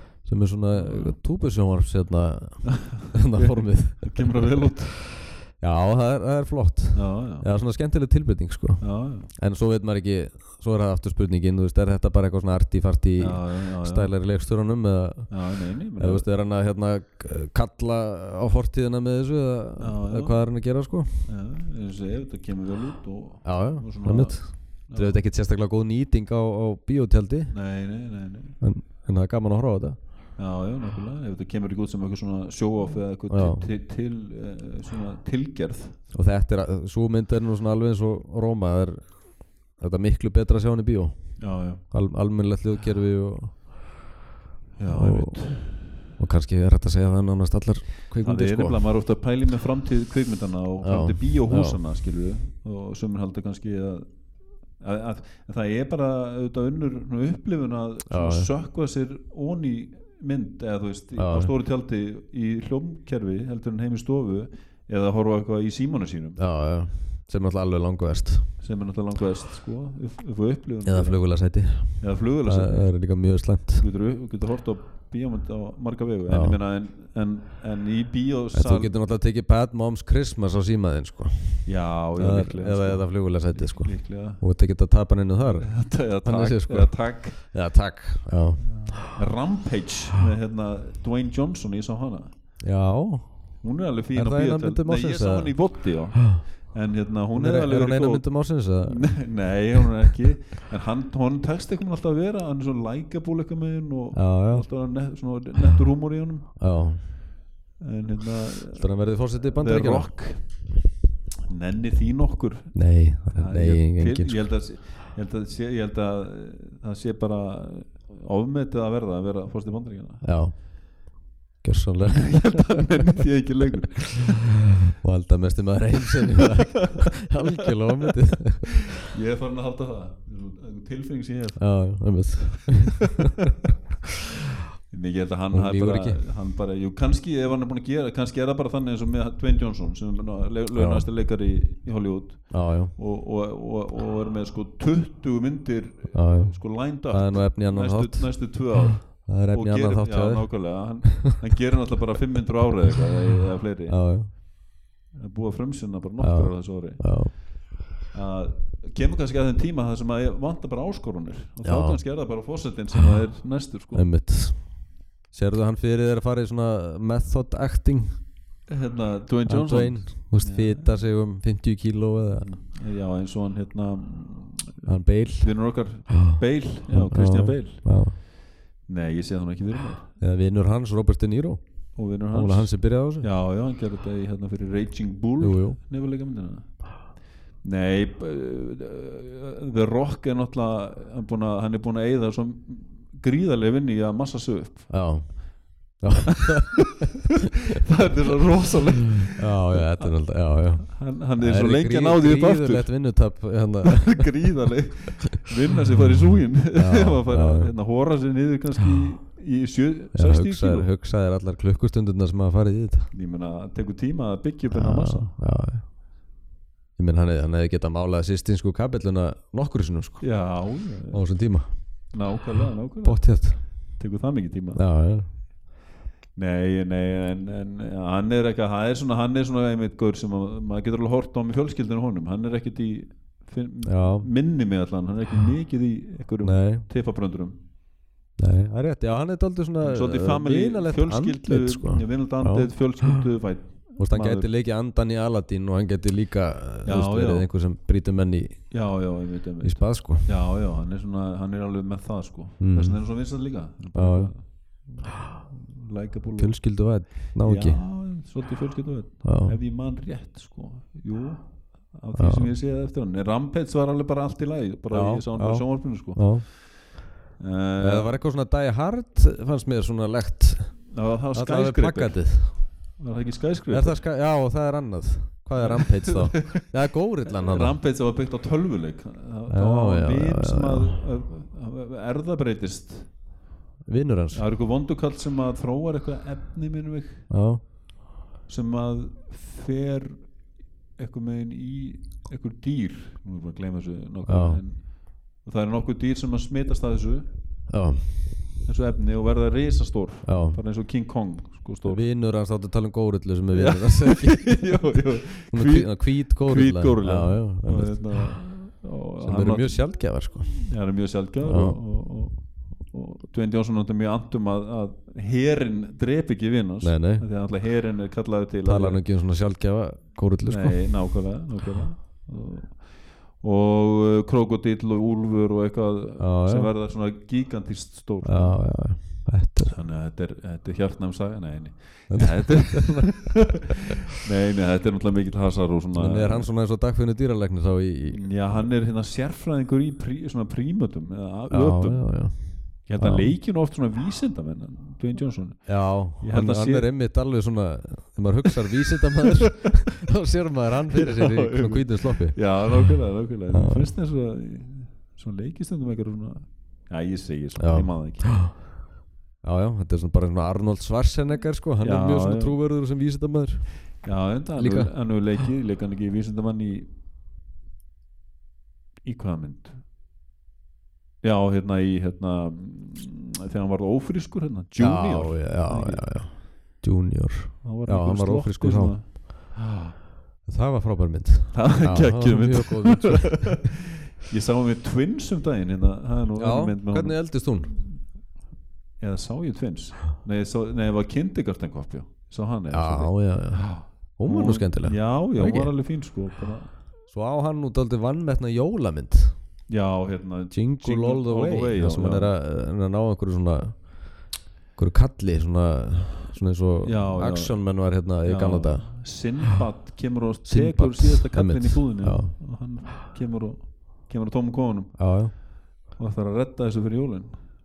sem er svona Ah. túbusjónvarps hérna, hérna formið það kemur að vel út já, það er, það er flott já, já, já, svona skemmtileg tilbreyting sko já, já, En svo veit maður ekki, svo er það aftur spurningin, þú veist, er þetta bara eitthvað svona arti-farti já, já, já. stælar í leikstjóranum eða, já, nei, nei, eða þú menn, veist, er hann að hérna k- kalla á fortíðina með þessu eða, Já, já. eða hvað er hann að gera sko? já, eins og ef þetta kemur vel út og Já, já, Og svona- það mitt. Þetta er auðvitað ekkert sérstaklega góð nýting á, á bíótjaldi, nei, nei, nei, nei en, en það er gaman að horfa á þetta. Já, já, nákvæmlega, ef þetta kemur ekki út sem eitthvað svona show-off eða eitthvað Já. til, til, til eh, svona tilgerð Og þetta er, að- sú mynd er nú svona alveg eins og Róma, það er, þetta er miklu betra að sjá hann í bíó. Já, já, Al, almennlegt hljóðkerfi og, já, ég og, veit og kannski er hægt að segja það nánast allar Það kvikmyndir er nefnilega, maður er ofta að pæli með framtíð kvikmyndana og sko. Já. framtíð bíóhúsana, skilur við og sömur halda kannski að, að, að, að það er bara auðvitað unnur svona upplifun að Já, svona já. sökva sér ón í mynd eða þú veist, í- Já, á já. stóru tjaldi í hljómkerfi, heldur en heim í stofu eða horfa á eitthvað í símónu sínum Já, já, sem er alltaf alveg langverst sem er náttúrulega langvest, sko, upp, upp á upplifun Eða flugulasæti eða flugulega Það það er líka mjög slæmt þú getur, þú getur hort á bíómynd á marga vegu Já. en, ég meina, en, en, en í En Þú bíósal getur náttúrulega tekið Bad Moms Christmas á símaðinn sko. já, já, eða, líklega eða, sko. eða flugulasæti sko. líklega Og þetta getur að tapa hennu þar Þetta- eða Þannig takk, séð, sko. eða takk Já, takk Já, Ah. Rampage með hérna Dwayne Johnson, ég sá hana já. hún er alveg Er fín á það eina bíótel myndin nei, ég ásins, sá eða? Ah. hana í Votti en hérna, hún Er, er er alveg hann eina verið góð Mm. myndum ásins? eða? nei, hún er ekki en hann, hann tekst eitthvað alltaf að vera hann er svo likeable eitthvað með henn og Já, já, alltaf net, svona, nettur húmór í honum já en hérna, Þannig að hann verði fórsetið í The bandaríkjana Rock nenni þín okkur Nei, nei, ég, engin ég, sko. held að, sé- ég, held að, sé- ég held að eh, það sé bara ofmetið að verða að vera fórstu bandaríkjana Já Gjörsanlega menn því ekki lengur Og alltaf mestum að reynsinni Algjörlega ámyndið ég er farin að halda það Einhver tilfinning sem ég hef Já, umvið En ég held að hann, Hún hafi lýgur bara, ekki. hann bara jú, kannski ef hann er búin að gera kannski er það bara þannig eins og með Dwayne Johnson sem er launastir leikari í, í Hollywood Já, já, og, og, og, og er með sko 20 myndir já, já sko lined Það up er nú efni í annan þátt næstu, næstu tvö ár Það og er efni í gerir, annan þátt já, hjá þér nákvæmlega, hann, hann gerir náttúrulega bara 500 ára eitthvað eða, eða fleiri Já, já, að búa frumsynna bara nokkur á þessu ári já að kemur kannski að þeim tíma það sem að ég vantar bara áskorunir og þá Já. kannski er það bara fórsetin sem að er næstur sko. Einmitt Sérðu hann fyrir þér að fara í svona method acting hérna, Dwayne Johnson Dwayne, þú veist, Já. fita sig um 50 kíló eða Já, eins og hann hérna hann beil vinnur okkar Já, Bale, já, Christian Bale já. Nei, ég sé það nú ekki fyrir mér eða vinnur hans, Robert De Niro og vinnur hann hans var hann sem byrjaði á þessu Já, já, hann gerði þetta í hérna fyrir Raging Bull jú, jú. nefnilega myndina Nei, b- uh, The Rock er náttúrulega hann, búin að, hann er búin að eyða svo gríðarlega vinni í að massa sig upp Já. það er svo rosalega já, já, þetta er náttúrulega já, já. hann, hann Mm. er svo lengi að ná því upp aftur gríðulegt vinnutap hérna. gríðarlega vinna sig fara í súgin Já, eða fara já, já. hérna hóra sig niður kannski í, í sjö, Já, 60 hugsaðir, kíló hugsaðir allar klukkustundurna sem hafa farið í þetta ég meina, það tekur tíma að byggja upp já, hennar massa já, já. ég menn hann, hefði- hann hefði getað málað sýstinsku kabelluna nokkur sinnum sko, já, á já, þessum tíma nákvæmlega, nákvæmlega bótt hér tekur það mikið tíma já, já. Nei, nei, en, en hann er ekki hann er svona, hann er svona einmitt gaur sem að, maður getur alveg hort á með fjölskyldinu honum hann er ekkit í finn, já, minni mig allan, hann er ekki mikið í einhverjum nei, teifabröndurum nei, það er rétt já, hann er daldið svona svolítið eh, family, vinalegt fjölskyldu andlit, sko. vinald andlit, fjölskyldu fætt Þú veist, hann maður. gæti leikið andan í Aladdin og hann gæti líka já, Já, veist, verið já. einhver sem brýtur menn í, já, já, einmitt, í einmitt spað sko. já, já, hann er svona, hann er alveg með það sko Mm. þess að það er svona vinsað líka Já, já. likeable og- fjölskyldu væð, ná ekki já, svolítið fjölskyldu veit já, ef ég man rétt sko jú, af því sem ég séð eftir hann En Rampage var alveg bara allt í lagi bara Já, ég sá hann já. bara sjónvarpinu sko já. Eh, það var eitthvað svona Die Hard fannst mér svona legt það var, það var Alla við skæskrippur plakatið var það ekki er skæskrippur það ska- Já, það er annað Hvað er Rampage þá? Já, górillan hann Rampage var byggt á tölvuleik það Já, það var já, já, vin já, sem já. að að- að erðabreytist Vinnur hans það er eitthvað vondukall sem að þróar eitthvað efni minnum við Já, sem að fer eitthvað megin í eitthvað dýr nú erum við að gleyma þessu Já. nokkuð en, og það er nokkuð dýr sem að smitast að þessu já, þessu efni og verða risastór já bara eins og King Kong sko stór Vinnur hans þáttu að tala um górillu sem er vinnur hans ekki Jú, jú. Hún Hvít- er Hvít górilla hvít górilla. Já, já og einmitt. hérna og Sem hann eru var- mjög sjaldgjafar sko hann er mjög sjálfgjör Já. og, og, og, og Dwayne Johnson er mjög andum að, að herin drep ekki vinnast Nei, nei. því að alltaf herin er kallaði til Talar að- hann ekki um svona sjaldgjafa górillu sko Nei, nákvæmlega, nákvæmlega. Og, og uh, krokodil og úlfur og eitthvað Já, já. sem verða svona gigantist stór sko. Já, já, já Þetta er þannig að þetta er, þetta er hjartnæm saga nei, nei. Nei, þetta er nei, nei, þetta er náttúrulega mikill hasar og svona En er hann sko. svona eins og dagfinu dýralegni þá í, í... Já, hann er hérna sérfræðingur í prí, svona prímötum eða Já, öpum já, já Ég held að Já. leikinu oft svona vísindamenn hann, Dwayne Johnson Já, Ég hann, held að hann sé- er einmitt alveg svona þegar maður hugsar vísindamaður þá sér maður hann fyrir sér í Já, svona einmitt. hvítum sloppi Já, nákvæmlega, nákvæmlega Já. Mér finnst þess að svona leikistundum eitthvað svona Já, ég segi Já. svona, ég maður ekki Já, já, þetta er svona bara svona Arnold Schwarzenegger sko, hann er Já, mjög svona já. trúverður sem vísindamaður Já, en það Líka. líka Hann hefur leikið, leika hann ekki vísindamann í í hvaða mynd Já, hérna í hérna mm, þegar hann var ófrískur hérna, Junior Já, já, já, já Junior hann var einhver já, hann var slotti ófrískur þá. svona. Það var frábær mynd Það Já, er geggjum það var mjög góð mynd, sko. mynd Ég sá hann við Twins um daginn hérna, það er nú Já, önnur mynd með honum. hvernig eldist hún? eða sá ég Twins nei, ég sá, nei, ég var kindergarten kopjó sá hann eða Já, svolítið. já, já Hún var nú skemmtileg já, já, Ekki? hún var alveg fín sko bara. Svo á hann út aldrei vannmetna jólamynd já, hérna Jingle, Jingle All the All the Way, Way, já, þar sem hann já. er að, eh, hann er að ná einhverju svona einhverju kalli svona, svona eins og Já, já. Action Man var hérna í já, gamla dag Sinbad kemur og Sinbad, tekur síðasta kallin einmitt, í búðinu já. og hann kemur og kemur á tómum konum Já, já og það er að redda þessu fyrir jólin